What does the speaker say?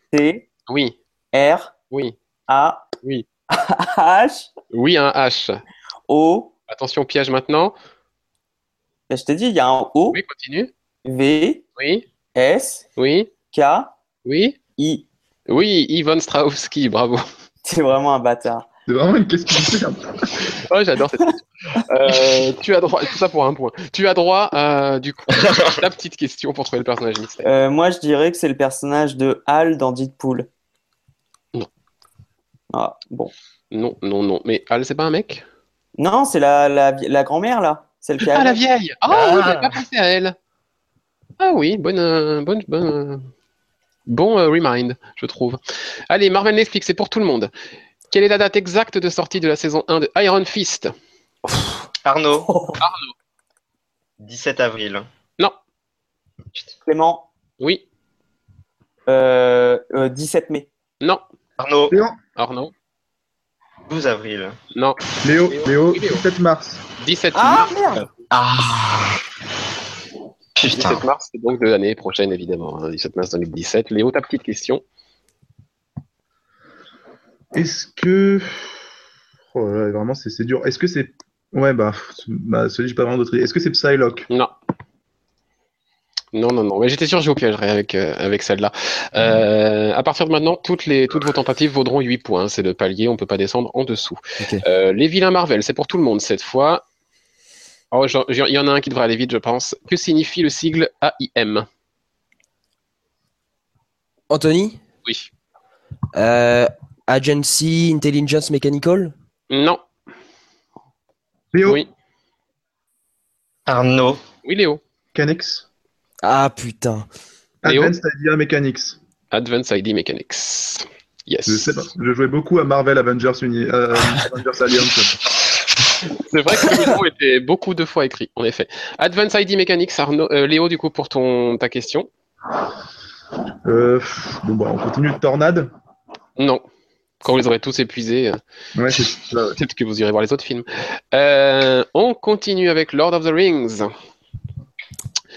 T, Oui, R, oui, A, Oui. H, oui, un H. O. Attention, piège maintenant. Je te dis, il y a un O, Oui, continue. V, Oui, S, Oui, K, oui, I. oui, Yvonne Strahovski, bravo. T'es vraiment un bâtard. C'est vraiment une question de merde. Oh, j'adore cette question. Euh, tu as droit, tout ça pour un point. Tu as droit, à, du coup, la petite question pour trouver le personnage mystère. Euh, moi, je dirais que c'est le personnage de Hal dans Deadpool. Non. Ah, bon. Non, non, non. Mais Al, c'est pas un mec Non, c'est la, la, vie- la grand-mère, là. Celle qui a... Ah, la vieille Ah oui, j'avais pas pensé à elle. Ah oui, bonne, euh, bonne, bonne, euh, bon euh, remind, je trouve. Allez, Marvel Netflix, c'est pour tout le monde. Quelle est la date exacte de sortie de la saison 1 de Iron Fist Arnaud, Oh, 17 avril. Clément, Oui, euh, euh, 17 mai. non, Arnaud, Léo, Arnaud, 12 avril. non, Léo, Léo, Oui, Léo. 7 mars. 17 Ah, mars. merde Ah Putain. 17 mars, c'est donc de l'année prochaine, évidemment, hein, 17 mars 2017. Léo, ta petite question. Est-ce que. Oh là là, vraiment, c'est c'est dur. Est-ce que c'est. Ouais, bah, pff, bah celui, j'ai pas vraiment d'autre idée. Est-ce que c'est Psylocke Non. Non, non, non. Mais j'étais sûr que je vous piégerais avec, euh, avec celle-là. Euh, à partir de maintenant, toutes, les, toutes vos tentatives vaudront 8 points. C'est le palier, on ne peut pas descendre en dessous. Ok. Euh, les vilains Marvel, c'est pour tout le monde cette fois. Oh, j'en- j'en- Il y en a un qui devrait aller vite, je pense. Que signifie le sigle AIM Anthony Oui. Euh, Agency Intelligence Mechanical Non. Léo Oui. Arnaud, Oui, Léo. Mechanics Ah putain. Léo Advanced Idea Mechanics. Advanced ID Mechanics. Yes. Je sais pas. Je jouais beaucoup à Marvel Avengers, Uni... euh, Avengers Alliance. C'est vrai que le mot était beaucoup de fois écrit, en effet. Advanced ID Mechanics, Arnaud- euh, Léo, du coup, pour ton, ta question. Euh, pff, bon, bah, on continue. Tornade Non. Quand vous les aurez tous épuisés, euh, Ouais, c'est ça. ouais. peut-être que vous irez voir les autres films. Euh, on continue avec Lord of the Rings.